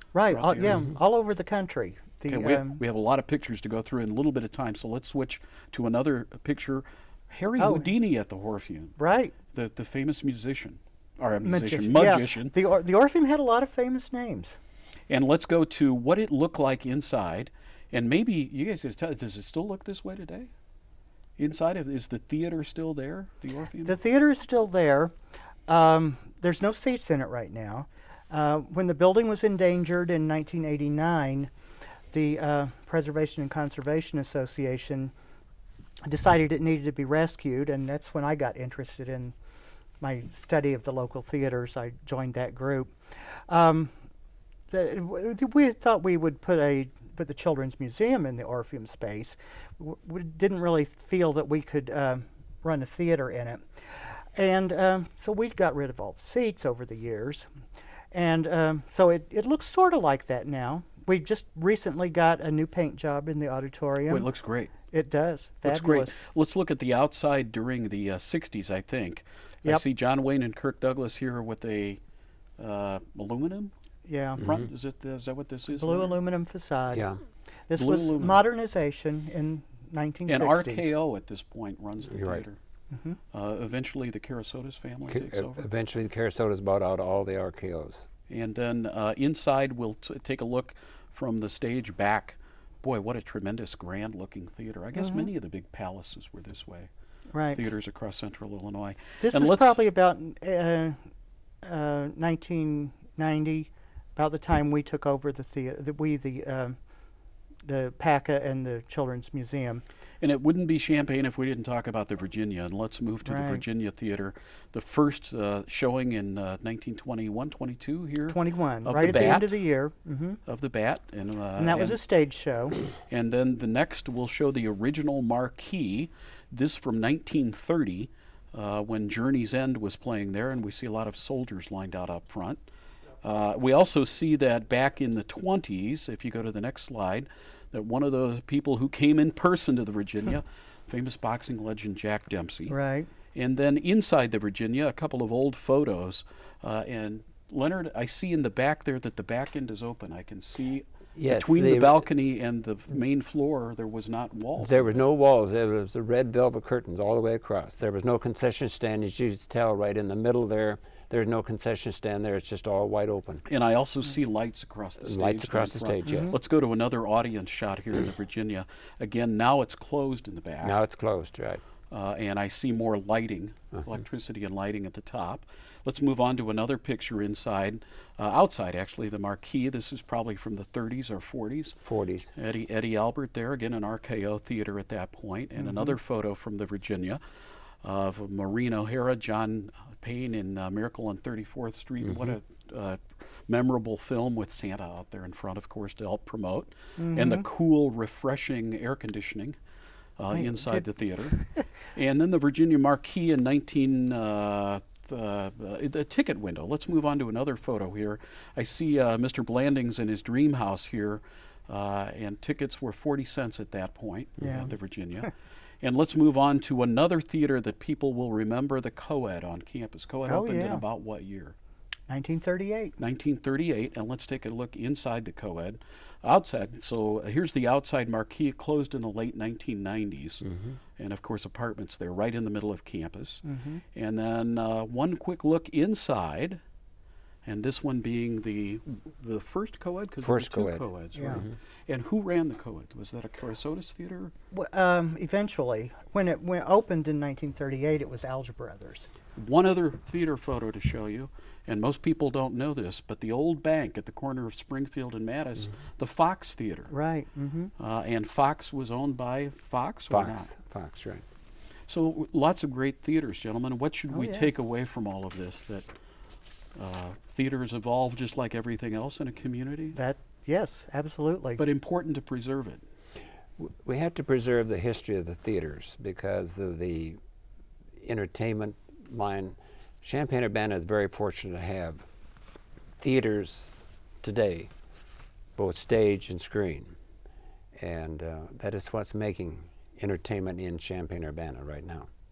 Right, all, yeah, area. all over the country. The, Okay, we, um, we have a lot of pictures to go through in a little bit of time, so let's switch to another picture. Harry Oh. Houdini at the Orpheum, right. the, the famous musician, or a musician, yeah. magician. The, or, the Orpheum had a lot of famous names. And let's go to what it looked like inside. And maybe you guys can tell, does it still look this way today? Inside of is the theater still there? The Orpheum. The theater is still there. Um, there's no seats in it right now. Uh, when the building was endangered in 1989, the uh, Preservation and Conservation Association decided it needed to be rescued, and that's when I got interested in my study of the local theaters. I joined that group. Um, we thought we would put a put the children's museum in the Orpheum space. We didn't really feel that we could um run a theater in it, and um, so we got rid of all the seats over the years, and um, so it, it looks sort of like that now. We just recently got a new paint job in the auditorium. Boy, it looks great. it does. Fabulous. great. Let's look at the outside during the uh, 60s, I think. Yep. I see John Wayne and Kirk Douglas here with a uh, aluminum Yeah. front. Is it? Is that what this is? Blue Larry? aluminum facade. Yeah. This Blue was aluminum. modernization in 1960s. And RKO at this point runs the You're right. theater. Mm-hmm. Uh, eventually, the Kerasotes family Ca- takes ev- over. Eventually, the Kerasotes bought out all the RKOs. And then uh, inside, we'll t- take a look from the stage back. Boy, what a tremendous, grand looking theater. I guess Mm-hmm. many of the big palaces were this way. Right. Theaters across central Illinois. This and is let's- probably about uh, uh, 1990, about the time we took over the theater. The, we the um, the PACA and the Children's Museum. And it wouldn't be Champaign if we didn't talk about the Virginia. And let's move to Right. the Virginia Theater. The first uh, showing in uh, 1921, 22 here 21, Of right the at the end of the year. hmm of the Bat. And, uh, and that was a stage show. And then the next will show the original marquee, this from 1930, uh, when Journey's End was playing there, and we see a lot of soldiers lined out up front. Uh, we also see that back in the 20s, if you go to the next slide, that one of those people who came in person to the Virginia, famous boxing legend Jack Dempsey. Right. And then inside the Virginia, a couple of old photos. Uh, and Leonard, I see in the back there that the back end is open. I can see Yes, between the balcony and the main floor, there was not walls. There were no walls. There was the red velvet curtains all the way across. There was no concession stand. As you could tell, right in the middle there, there's no concession stand there. It's just all wide open. And I also see lights across the stage. Lights across the front. stage, yes. Let's go to another audience shot here in the Virginia. Again, now it's closed in the back. Now it's closed, right? uh, and I see more lighting, Uh-huh. electricity and lighting at the top. Let's move on to another picture inside, uh, outside actually, the marquee. This is probably from the 30s or 40s. 40s. Eddie, Eddie Albert there, again an RKO theater at that point. point, and another photo from the Virginia of Maureen O'Hara, John Payne in uh, Miracle on 34th Street. What a uh, memorable film with Santa out there in front, of course, to help promote, and the cool, refreshing air conditioning. Uh, inside the theater, and then the Virginia Marquee in 19 uh, uh, the ticket window. Let's move on to another photo here. I see uh, Mr. Blandings in his dream house here, uh, and tickets were 40 cents at that point Yeah. at the Virginia. and let's move on to another theater that people will remember, the Coed on campus. Coed Oh, opened in about what year? 1938. 1938, and let's take a look inside the co-ed. Outside, so here's the outside marquee. It closed in the late 1990s, and of course apartments there, right in the middle of campus. And then uh, one quick look inside. And this one being the the first co-ed because First there were two co-ed. co-eds, Yeah. right? And who ran the co-ed? Was that a Kerasotes theater? W- Um, eventually, when it when it opened in 1938, it was Alger Brothers. One other theater photo to show you, and most people don't know this, but the old bank at the corner of Springfield and Mattis, the Fox Theater. Right. Mm-hmm. Uh, and Fox was owned by Fox or not? Fox, Fox, right. So w- lots of great theaters, gentlemen. What should Oh, we yeah. take away from all of this? That uh, theaters evolve just like everything else in a community, That yes, absolutely. but important to preserve it. W- We have to preserve the history of the theaters because of the entertainment line. Champaign Urbana is very fortunate to have theaters today, both stage and screen. And uh, that is what's making entertainment in Champaign Urbana right now.